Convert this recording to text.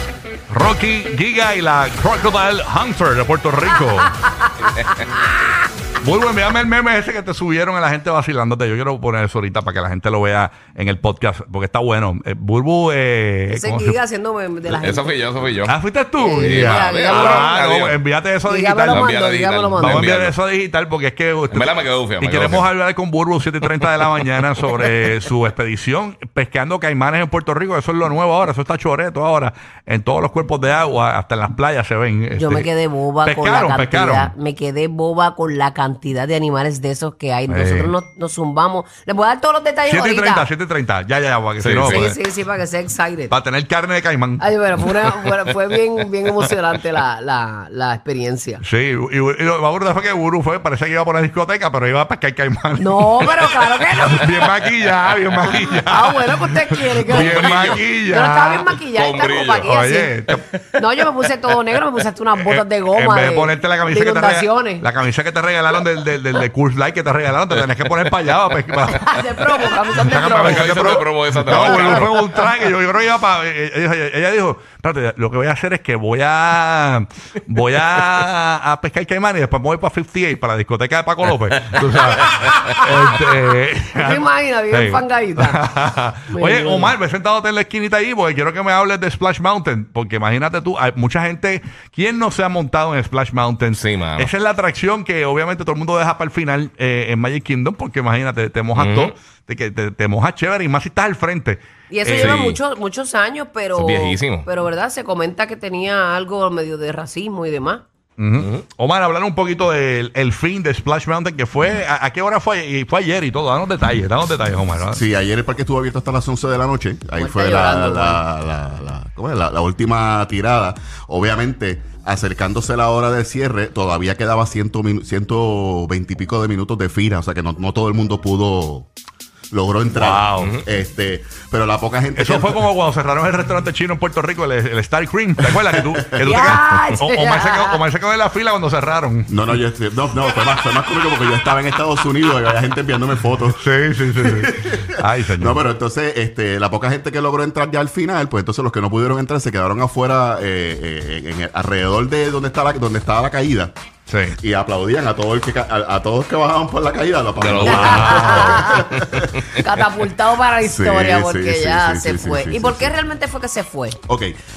Rocky Giga y la Crocodile Hunter de Puerto Rico. Muy bueno, envíame el meme ese que te subieron a la gente vacilándote. Yo quiero poner eso ahorita para que la gente lo vea en el podcast, porque está bueno. Eh, Burbu, eh, Ese ¿cómo se- Giga haciendo mem- de la gente. Eso fui yo, eso fui yo. Ah, fuiste tú. Sí, Giga. mira, dígamelo. Ah, no, Adiós. envíate eso digital. Dígamelo, Vamos mando, Envíalo digital. dígamelo, mando. a Vamos enviar enviarlo. eso digital porque es que. En verdad me quedó feo, Y me quedó queremos feo. hablar con Burbu 7:30 de la mañana sobre su expedición pescando caimanes en Puerto Rico. Eso es lo nuevo ahora. Eso está choreto ahora. En todos los cuerpos de agua, hasta en las playas se ven. Yo este, me quedé boba pescaron, con la cantidad. pescaron. Me quedé boba con la cantidad de animales de esos que hay. Eh. Nosotros nos, nos zumbamos. Les voy a dar todos los detalles 7 y 30, ahorita. 7 y 30. Ya, ya, ya, para que Sí, si no, sí. pues, sí, sí, sí, para que sea excited. para tener carne de caimán. Ay, bueno, fue, una- fue- fue bien, bien emocionante la, la, la experiencia. Sí, y, y lo más brutal fue que Burbu fue, parece que iba a poner discoteca, pero iba a pescar caimanes. No, pero claro que no. Bien maquillada, bien maquillada. Ah, bueno, que usted quiere. Que... Bien Yo maquillada. no estaba bien maquillada, Con estaba como brillo. aquí Oye, así. te- No, yo me puse todo negro, me puse hasta unas botas de Eh, en- goma. En vez de ponerte la camisa, de que te, inundaciones. rega- la camisa que te regalaron del, del, del, del Coors Light que te regalaron, te tenés que poner para allá. Para, De promo, camisas de Saca promo. para Esa que te pro- probó, esa te No, probó. bueno, fue un traje. Yo, yo creo que iba para. Ella, ella- ella dijo: Espérate, lo que voy a hacer es que voy a. Voy a, a pescar caimán y después me voy para 58, para la discoteca de Paco López. Tú sabes. Este, ¿Te imaginas? Bien Sí. fangadita. Oye, Bueno. Omar, Ah, me he sentado en la esquinita ahí porque quiero que me hables de Splash Mountain. Porque imagínate tú, hay mucha gente, ¿quién no se ha montado en Splash Mountain? Sí, mano. Esa es la atracción que obviamente todo el mundo deja para el final eh, en Magic Kingdom porque imagínate, te mojas todo, te, que te, te mojas chévere y más si estás al frente. Y eso Eh, lleva sí. muchos, muchos años, pero. Eso es viejísimo. Pero, ¿verdad? Se comenta que tenía algo medio de racismo y demás. Omar, hablar un poquito del el fin de Splash Mountain que fue, a, a qué hora fue? Y fue ayer y todo, danos detalles, danos detalles, Omar. ¿no? Sí, ayer el parque estuvo abierto hasta las 11 de la noche. Ahí Muerta fue la, llorando, la- la- la- ¿cómo es? la- la última tirada. Obviamente, acercándose la hora del cierre, todavía quedaba 100 minu- 120 y pico de minutos de fila. O sea que no, no todo el mundo pudo logró entrar. Wow. Este, pero la poca gente Eso que- fue como cuando cerraron el restaurante chino en Puerto Rico, el, el Star Cream. ¿Te acuerdas que tú, que tú te Ya, quedas- O- Omar, se quedó, Omar se quedó en la fila cuando cerraron. No, no, yo estoy- no, no, fue más, fue más cómico porque yo estaba en Estados Unidos y había gente enviándome fotos. Sí, sí, sí. sí. Ay, señor. No, pero entonces, este, la poca gente que logró entrar ya al final, pues entonces los que no pudieron entrar se quedaron afuera, eh, eh, en el- alrededor de donde estaba la, donde estaba la caída. Sí. Y aplaudían a todo el que ca- a, a todos que bajaban por la caída. Lo Pero aplaudían. Catapultado para la Sí, historia, sí, porque sí, ya sí, se sí, fue. sí, ¿Y sí, por sí, qué sí. realmente fue que se fue? Ok.